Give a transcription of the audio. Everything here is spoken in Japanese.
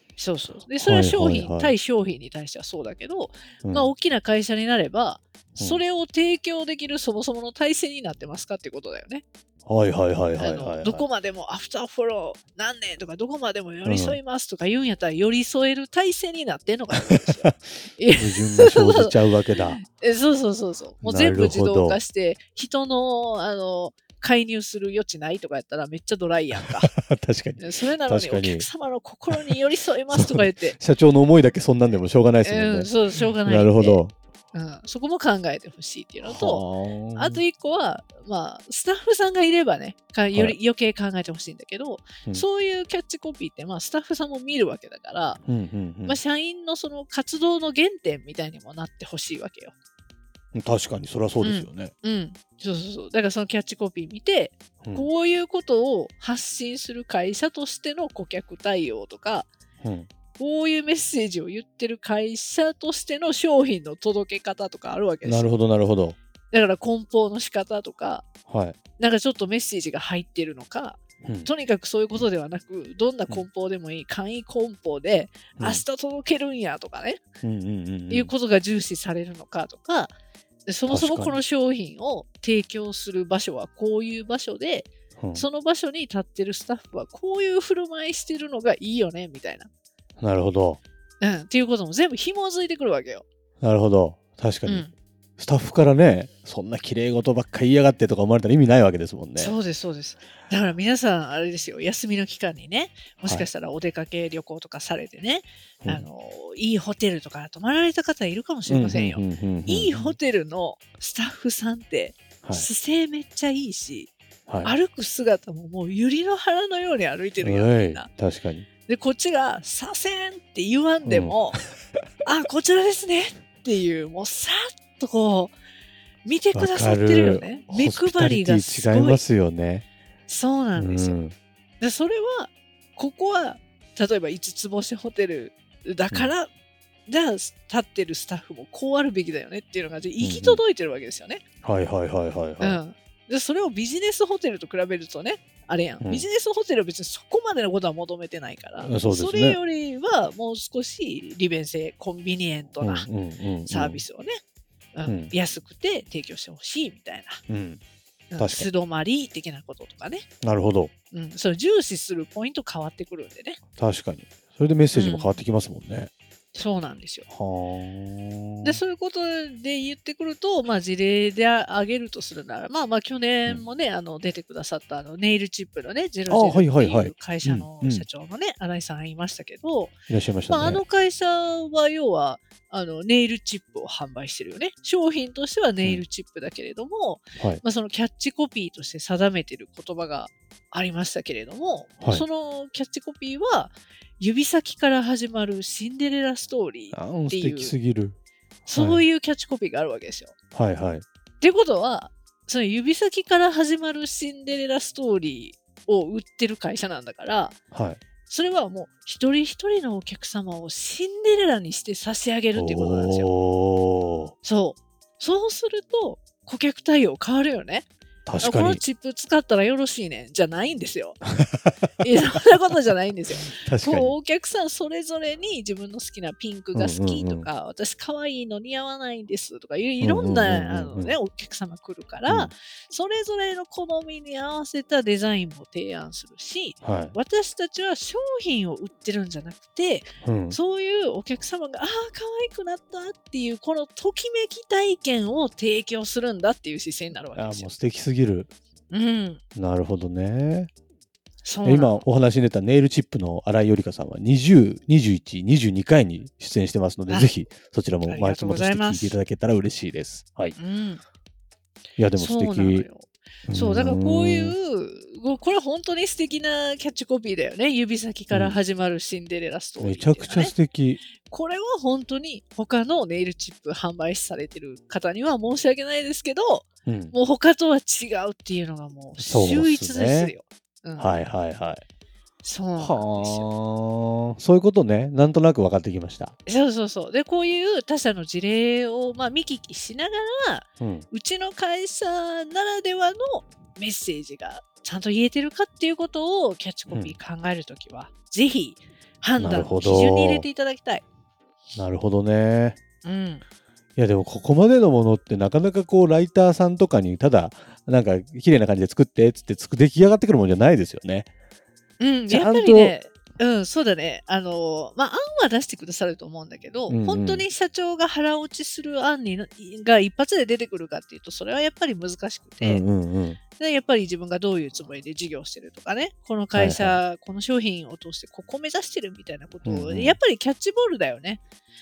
そうそうでそれはは商品、いはいはい対商品に対してはそうだけど、うんまあ、大きな会社になればうんそれを提供できるそもそもの体制になってますかってことだよね。はいはいはいはいあはいはのいどこまでもアフターフォロー何年とかどこまでも寄 り添いますとか言うんやったら寄り添える体制になってんのかないや矛盾が生じちゃうわけだえそうそうそうそうもう全部なる自ほど動化して人のあの介入する余地ないとかやったらめっちゃドライや んか確かにそれなのに確かおに客様の心に寄り添いますとか言って、社長の思いだけ そんなんでもしょうがないですもうんん、ねそうしょうがないんでなるほどうん、そこも考えてほしいっていうのと、はあと一個は、まあ、スタッフさんがいればね、かより余計考えてほしいんだけど、うんそういうキャッチコピーって、まあ、スタッフさんも見るわけだから、うんうんうんまあ、社員のその活動の原点みたいにもなってほしいわけよ。確かにそりゃそうですよねうん。そうそうそう。だからそのキャッチコピー見て、うんこういうことを発信する会社としての顧客対応とか、うんこういうメッセージを言ってる会社としての商品の届け方とかあるわけですなよ。るほどなるほどだから梱包の仕方とか、はいなんかちょっとメッセージが入ってるのか、うんとにかくそういうことではなく、どんな梱包でもいい、簡易梱包で、うん明日届けるんやとかね、うんうんうんうんいうことが重視されるのかとか、でそもそも確かにこの商品を提供する場所はこういう場所で、うんその場所に立ってるスタッフはこういう振る舞いしてるのがいいよね、みたいな。なるほどうん、っていうことも全部紐づいてくるわけよ。なるほど確かうにん、スタッフからねそんな綺麗事ばっか言いやがってとか思われたら意味ないわけですもんねそうです、そうです。だから皆さん、あれですよ、休みの期間にね、もしかしたらお出かけ、旅行とかされてね、うんあの、いいホテルとか泊まられた方いるかもしれませんよ。ううううんうんいいホテルのスタッフさんってはい姿勢めっちゃいいし、はい歩く姿ももう百合の腹のように歩いてるよはみいんな。確かにでこっちが「左遷」って言わんでも「 あこちらですね」っていうもうさっとこう見てくださってるよねわか。る目配りがホスピすタリティ違いごいま。すよねそうなんですよ。うんでそれはここは例えば5つ星ホテルだから、じゃあ立ってるスタッフもこうあるべきだよねっていうのが行き届いてるわけですよね。はいはいはいはいはい、うん、でそれをビジネスホテルと比べるとねあれやん、うんビジネスホテルは別にそこまでのことは求めてないからうんそうですねれよりはもう少し利便性コンビニエントなサービス、スをね、うんうん安くて提供してほしいみたいうん、確な、かにうん、素泊まり的なこととかね、なるほどうん、その重視するポイント変わってくるんでね確かにそれでメッセージも変わってきますもんね、そうなんですよ。はあ。でそういうことで言ってくると、まあ、事例で挙げるとするなら、まあ、まあ去年もね、あの出てくださったあのネイルチップのね、ジェあロジェロはっいてはいはいいう会社のうんうん社長のね、新井さんいましたけど、いらっしゃいましたね。まあ、あの会社は要はあのネイルチップを販売してるよね。商品としてはネイルチップだけれども、はいまあ、そのキャッチコピーとして定めてる言葉がありましたけれども、はいそのキャッチコピーは指先から始まるシンデレラストーリー、あーって素いう敵すぎる。そういうキャッチコピーがあるわけですよ。はいはい。ってことは、その指先から始まるシンデレラストーリーを売ってる会社なんだから、はい。それはもう一人一人のお客様をシンデレラにして差し上げるっていうことなんですよ。おーそう。そうすると顧客対応変わるよね。確あかこのに。チップ使ったらよろしいねんじゃないんですよ。 いやそんなことじゃないんですよ。確かこに。うお客さんそれぞれに自分の好きなピンクが好きとか、私可愛いの似合わないんですとかいういろんうんうんうんうんなあのねお客様来るから、それぞれの好みに合わせたデザインも提案するしうんはい。私たちは商品を売ってるんじゃなくてうんそういうお客様がああ可愛くなったっていうこのときめき体験を提供するんだっていう姿勢になるわけあでーすもよう。素敵すぎる。うん、なるほどね。そうなの今お話に出たネイルチップの新井よりかさんは20、21、22回に出演してますので、あぜひそちらもあり巻がきとうご戻しざていま聞いすていただけたら嬉しいです。はい。うん、いや、でもそ素うなの敵。よ。そうだからこういううここれ本当に素敵なキャッチコピーだよね指先から始まるシンデレラストーーん。リーめっちていゃくうのはね、ちゃ素敵。これは本当に他のネイルチップ販売されてる方には申し訳ないですけどうん。もう他とは違うっていうのがもうそうっすね秀逸ですよ。うんはいはいはい。そうなんですよ。はあ。そういうことね。なんとなく分かってきました。そうそうそう。で、こういう他社の事例を、まあ、見聞きしながら、うん。うちの会社ならではのメッセージがちゃんと言えてるかっていうことをキャッチコピー考えるときは、ぜひ判な断るほのど基準に入れていただきたい。なるほどね。うん。いやでもここまでのものってなかなかこうライターさんとかにただなんか綺麗な感じで作ってっつってつく出来上がってくるもんじゃないですよね。うん、ちゃんとやっぱりね、うん、そうだね。あの、まあ、案は出してくださると思うんだけど、うんうん本当に社長が腹落ちする案にが一発で出てくるかっていうと、それはやっぱり難しくて、うんうんうん。でやっぱり自分がどういうつもりで事業してるとかねこの会社、はこの商品を通してここ目指してるみたいなことを、うんうんやっぱりキャッチボールだよね